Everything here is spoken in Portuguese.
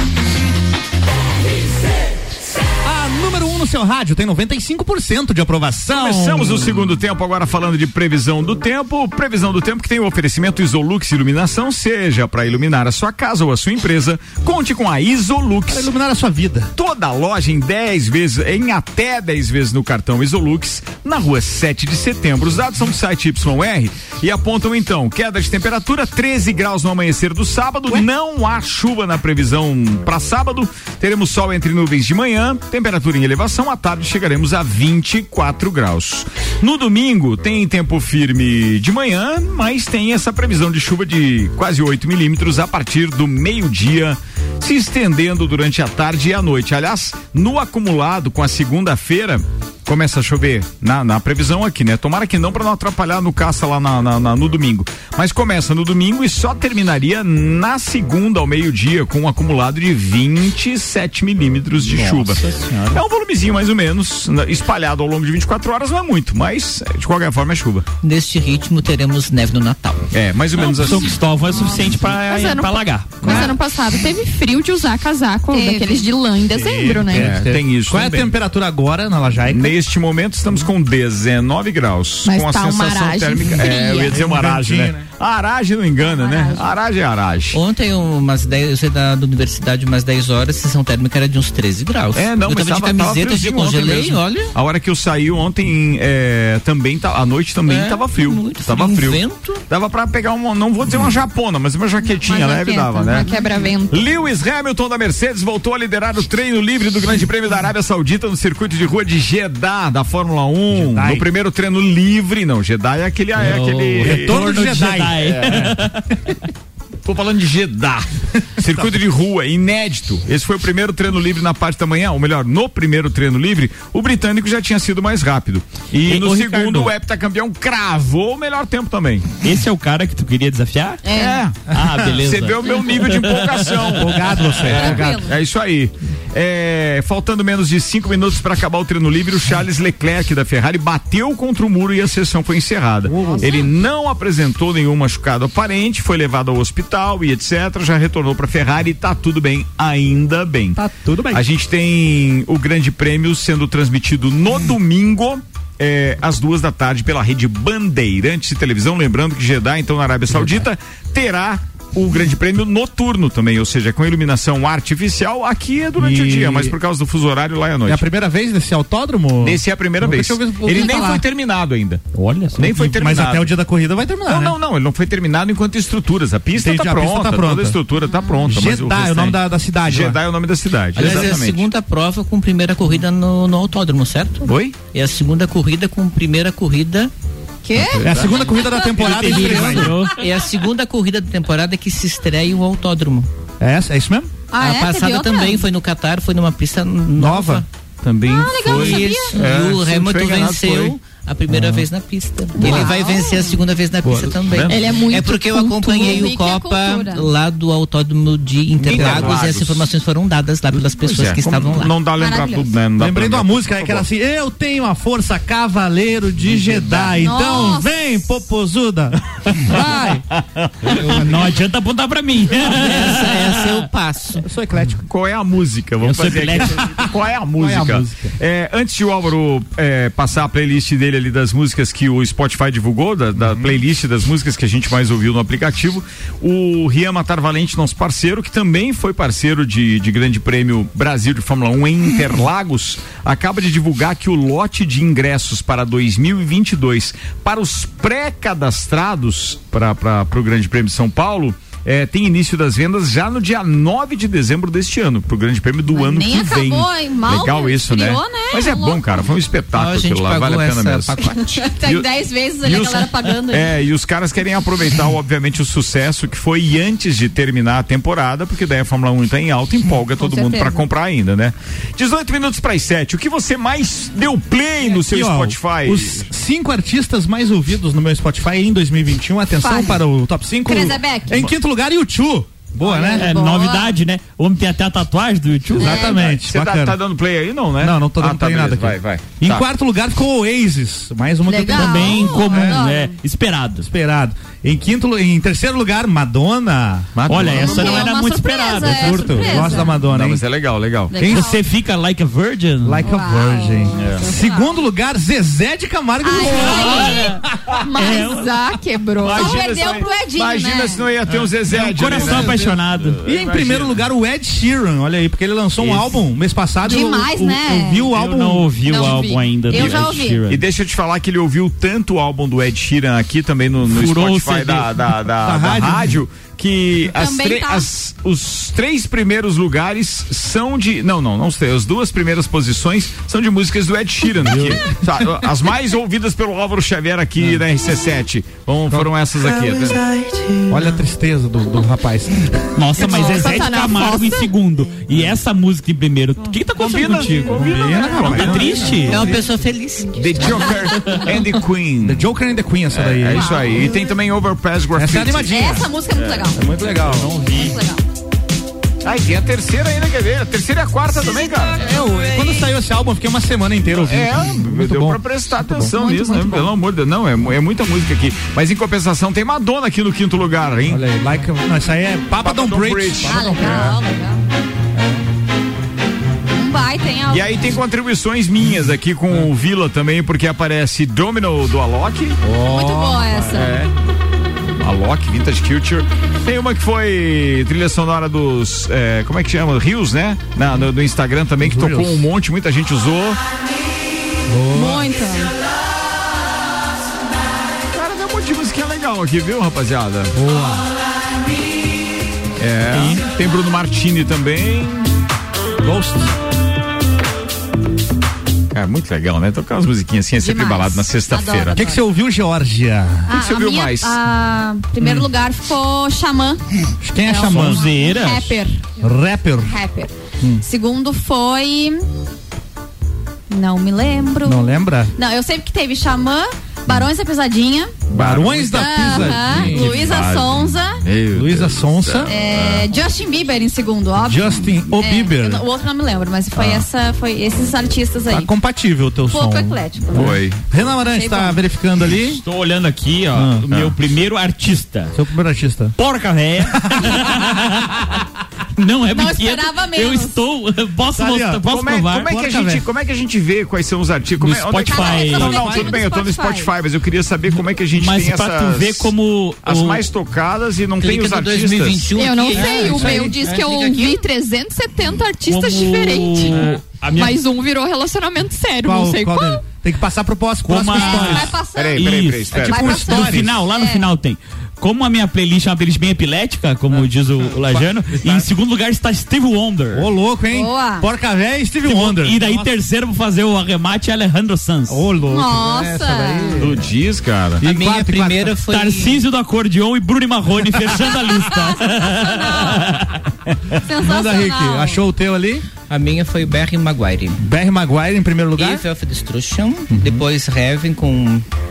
A número 1 um no seu rádio tem 95% de aprovação. Começamos o segundo tempo agora falando de previsão do tempo. Previsão do tempo que tem o oferecimento Isolux Iluminação, seja para iluminar a sua casa ou a sua empresa, conte com a Isolux. Para iluminar a sua vida. Toda loja em 10 vezes, em até 10 vezes no cartão Isolux, na rua 7 de setembro. Os dados são do site YR e apontam então queda de temperatura 13 graus no amanhecer do sábado. Não há chuva na previsão para sábado. Teremos sol entre nuvens de manhã, temperatura em elevação à tarde chegaremos a 24 graus. No domingo tem tempo firme de manhã, mas tem essa previsão de chuva de quase 8 milímetros a partir do meio-dia, se estendendo durante a tarde e a noite. Aliás, no acumulado com a segunda-feira, começa a chover, na, na previsão aqui, né? Tomara que não para não atrapalhar no caça lá na- na- na- no domingo. Mas começa no domingo e só terminaria na segunda ao meio-dia com um acumulado de 27 milímetros de Nossa chuva. Senhora. É um volumezinho mais ou menos, né, espalhado ao longo de 24 horas, não é muito, mas eh, de qualquer forma é chuva. Neste ritmo teremos neve no Natal. É, mais ou Não, menos São assim. Cristóvão é suficiente para Mas ano pa- Mas ano passado teve frio de usar casaco daqueles de lã em dezembro, né? É, tem isso. Qual é a temperatura agora na Lajaica? Neste momento estamos com 19 graus. Mas com a tá uma sensação aragem térmica. fria. É, eu ia dizer uma aragem, né? A Aragem não engana, né? Aragem é aragem. Ontem, umas 10, eu saí da, da universidade umas 10 horas, sessão térmica era de uns 13 graus. É, não, eu mas tava de tava- tava camiseta, friozinho ontem descongelei, mesmo. olha. A hora que eu saí ontem, é, também, tá, à noite também tava frio. tava frio. Um Dava pra pegar uma, não vou dizer uma japona, mas uma Uma jaquetinha leve jaqueta, dava, né? uma quebra-vento. Lewis Hamilton da Mercedes voltou a liderar o treino livre do Grande Prêmio da Arábia Saudita no circuito de rua de Jeddah, da Fórmula 1. No primeiro treino livre, não, Jeddah é aquele... É É o aquele retorno de Jedi. É. Tô falando de Jeddah. Circuito de rua, inédito. Esse foi o primeiro treino livre na parte da manhã, ou melhor, no primeiro treino livre, o britânico já tinha sido mais rápido. E, E, no ô, segundo, Ricardo. o heptacampeão cravou o melhor tempo também. Esse é o cara que tu queria desafiar? É. Ah, beleza. Você vê o meu nível de empolgação. Empolgado você. É, Tranquilo. é isso aí. É, faltando menos de cinco minutos para acabar o treino livre, o Charles Leclerc da Ferrari bateu contra o muro e a sessão foi encerrada. Ele não apresentou nenhum machucado aparente, foi levado ao hospital e etc. Já retornou para Ferrari e tá tudo bem, ainda bem. Tá tudo bem. A gente tem o Grande Prêmio sendo transmitido no domingo. é, às duas da tarde pela rede Bandeirantes de televisão, lembrando que Jeddah, então na Arábia Saudita, terá o Grande Prêmio noturno também, ou seja, com iluminação artificial aqui é durante o E- dia, mas por causa do fuso horário lá é à noite. É a primeira vez nesse autódromo? Esse é a primeira Nunca vez. tinha ouvido- Ele ouvido nem falar. Ah. foi terminado ainda. Olha só. Nem foi Mas terminado. até o dia da corrida vai terminar, Não, né? não, não. Ele não foi terminado enquanto estruturas. A pista Entendi, está a pista pronta, tá Toda pronta. a estrutura tá pronta. mas Jeddah é o nome restante- da- da cidade né? lá. Jeddah é o nome da cidade. Aliás, é a exatamente. segunda prova com primeira corrida no, no autódromo, certo? Oi? É a segunda corrida com primeira corrida. Quê? É a segunda corrida da temporada, Ele ele ganhou. É a segunda corrida da temporada que se estreia o autódromo. É, essa- é isso mesmo? Ah, a passada também foi no Catar, foi numa pista nova. Também foi. Isso, É, e o Hamilton venceu venceu. a Ah. primeira vez na pista. Ele vai vencer a segunda vez na pista Tá também. Ele é muito É porque eu cultura. acompanhei Rick o é Copa cultura. lá do autódromo de Interlagos é Interlagos. e essas informações foram dadas lá pelas pessoas é, que como estavam lá. não dá a lembrar Maravilhoso. tudo, né? Não dá Lembrei de pra uma lembrar, música por né, que era favor. assim: Eu tenho a força cavaleiro de Jedi. Então Nossa. vem, popozuda. Vai. Não adianta apontar pra mim. Essa, essa eu passo. Eu sou eclético. Qual é a música? Vamos Eu sou fazer eclético. aqui. Qual é a é a música? música? É, antes de o Álvaro é, passar a playlist dele ali das músicas que o Spotify divulgou, da, da Uhum. playlist das músicas que a gente mais ouviu no aplicativo, o Rian Matar Valente, nosso parceiro, que também foi parceiro de, de Grande Prêmio Brasil de Fórmula 1 em Interlagos, acaba de divulgar que o lote de ingressos para 2022 para os pré-cadastrados para o Grande Prêmio de São Paulo. é, tem início das vendas já no dia 9 de dezembro deste ano, para o Grande Prêmio do ano nem que vem. acabou, hein? Mal Legal isso, né? esfriou, né? Mas é bom, cara. Foi Ó, um a espetáculo gente aquilo lá. Vale a pagou pena essa mesmo. pacote. E Tem o- dez vezes ali e a os- galera pagando. né? aí. É, e os caras querem aproveitar, obviamente, o sucesso que foi e antes de terminar a temporada, porque daí a Fórmula 1 tá em alta, empolga todo mundo certeza. pra comprar ainda, né? 18 minutos para as 7. O que você mais deu play no seu Aqui, ó, Spotify? Os cinco artistas mais ouvidos no meu Spotify em 2021. Atenção Fale. para o top 5. Teresa Beck. Em quinto lugar, YouTube. Boa, né? É, É novidade, né? O homem tem até a tatuagem do YouTube. Exatamente. Você tá, bacana. tá dando play aí, não, né? Não, não tô dando Ah, tá, play nada aqui. beleza. Vai, vai. Em Tá. quarto lugar ficou o Oasis. Mais uma que eu Legal. tenho Bem comum, É. né? Esperado. Esperado. Em quinto, lu- em terceiro lugar, Madonna. Madonna. Olha, essa não É era uma muito surpresa, esperada. é Curto. surpresa. Gosto da Madonna, Não, hein? mas é legal, legal. Legal. Você fica like a virgin? Like a Virgin. É. Segundo lugar, Zezé de Camargo. Mas a quebrou. Só É, Imagina perdeu se- pro Edinho, Imagina né? se não ia ter É. um Zezé. Meu de coração ali, né? apaixonado. E em primeiro lugar, o Ed Sheeran. Olha aí, porque ele lançou um álbum mês passado. e eu- Demais, eu- né? Eu vi o Eu álbum. não ouvi Não o álbum ouvi. ainda. do Eu já Ed ouvi. Sheeran. E deixa eu te falar que ele ouviu tanto o álbum do Ed Sheeran aqui também no, no Furou o Spotify CD. da, da, da- da rádio. rádio que as Também tre- tá. as- os três primeiros lugares são de. Não, não, não sei. As duas primeiras posições são de músicas do Ed Sheeran. que- tá, as mais ouvidas pelo Álvaro Xavier aqui da RC7. Bom, foram essas aqui. tá? Olha a tristeza do, do rapaz. Nossa, mas é Nossa, Zé tá de na Camargo em segundo. E essa música em primeiro. O que tá Combina, acontecendo contigo? combina, né, Tá rapaz? triste? É uma pessoa feliz. The Joker and the Queen. The Joker and the Queen, essa daí. É, isso aí. E tem também Overpass Graffiti. Essa é animadinha. Essa música é muito legal. É muito legal. Muito legal. Ai, tem a terceira ainda, quer ver? A terceira e a quarta também, cara. É, Eu, quando saiu esse álbum, eu fiquei uma semana inteira ouvindo. É, deu pra prestar atenção bom. nisso, Muito, muito né? Pelo amor de Deus. Não, é, mu- é muita música aqui. Mas em compensação, tem Madonna aqui no quinto lugar, hein? Olha aí, like. Não, isso aí é Papa, Don't, Preach. Ah, legal, legal. Um baita, hein? E aí tem contribuições minhas aqui com o Vila também, porque aparece Domino do Alok. Muito boa essa. É. Alok, Vintage Culture. Tem uma que foi trilha sonora dos. é, como é que chama? Rios, né? Na, no, do Instagram também, que tocou um monte, muita gente usou. Muito. Cara, tem um monte de musiquinha legal aqui, viu, rapaziada? Boa. É. Tem Bruno Martini também. Ghost. Cara, muito legal, né? Tocar umas musiquinhas assim, é sempre Demais. balado na sexta-feira. Adoro, É O que que você ouviu, Georgia? que você viu minha- mais? Hum. a- primeiro lugar ficou Xamã. Quem é um Xamã? Sonzeira. Rapper. Rapper. Rapper. Hum. Segundo foi. Não me lembro. Não lembra? Não, eu sei que teve Xamã, Barões da Pesadinha. Barões da Aham, Pisadinha. Luísa Sonza. Luísa Sonza. é, Justin Bieber em segundo, óbvio. Justin o É, Bieber. eu não- o outro não me lembro, mas foi Ah. essa, foi esses artistas Tá aí. compatível o teu Pouco som. eclético. né? Foi. Renan Amarante Achei tá bom. verificando ali. Estou olhando aqui, ó. o meu primeiro artista. Seu é primeiro artista. Porca véia. Não é Não brinquedo. esperava Eu menos. estou. Posso Tá ali, ó. mostrar? Posso como, é, provar? como é que a gente, como é que a gente vê quais são os artigos? Como No é- onde é que- Spotify. Não, não, tudo Spotify. bem, eu tô no Spotify, mas eu queria saber como é que a gente Mas tem pra tu essas... ver como As o- mais tocadas e não tem Clica os no artistas. 2021 Eu não É, sei, o isso meu aí. diz É, que eu clica ouvi 370 artistas diferentes. A minha- Mas um virou relacionamento sério, Qual- não sei qual qual. dele? Tem que passar pro próximo Como próximo a- stories. Vai passando. Peraí, peraí, peraí, Isso, pera. é tipo Vai um pra stories. No stories. final, lá no É. final tem. Como a minha playlist é uma playlist bem epilética, como É. diz o, o Lajano, e em segundo lugar está Steve Wonder. Ô, louco, hein? Boa. Porca véia e Steve Wonder. E daí terceiro pra fazer o arremate é Alejandro Sanz. Ô, louco. Nossa. Tu diz, cara. A minha primeira foi. Tarcísio do Acordeon e Bruno Marrone fechando a lista. Manda, Rick. Sensacional. Achou o teu ali? A minha foi Barry Maguire. Barry Maguire em primeiro lugar. Eve of Destruction. Uhum. Depois Heaven com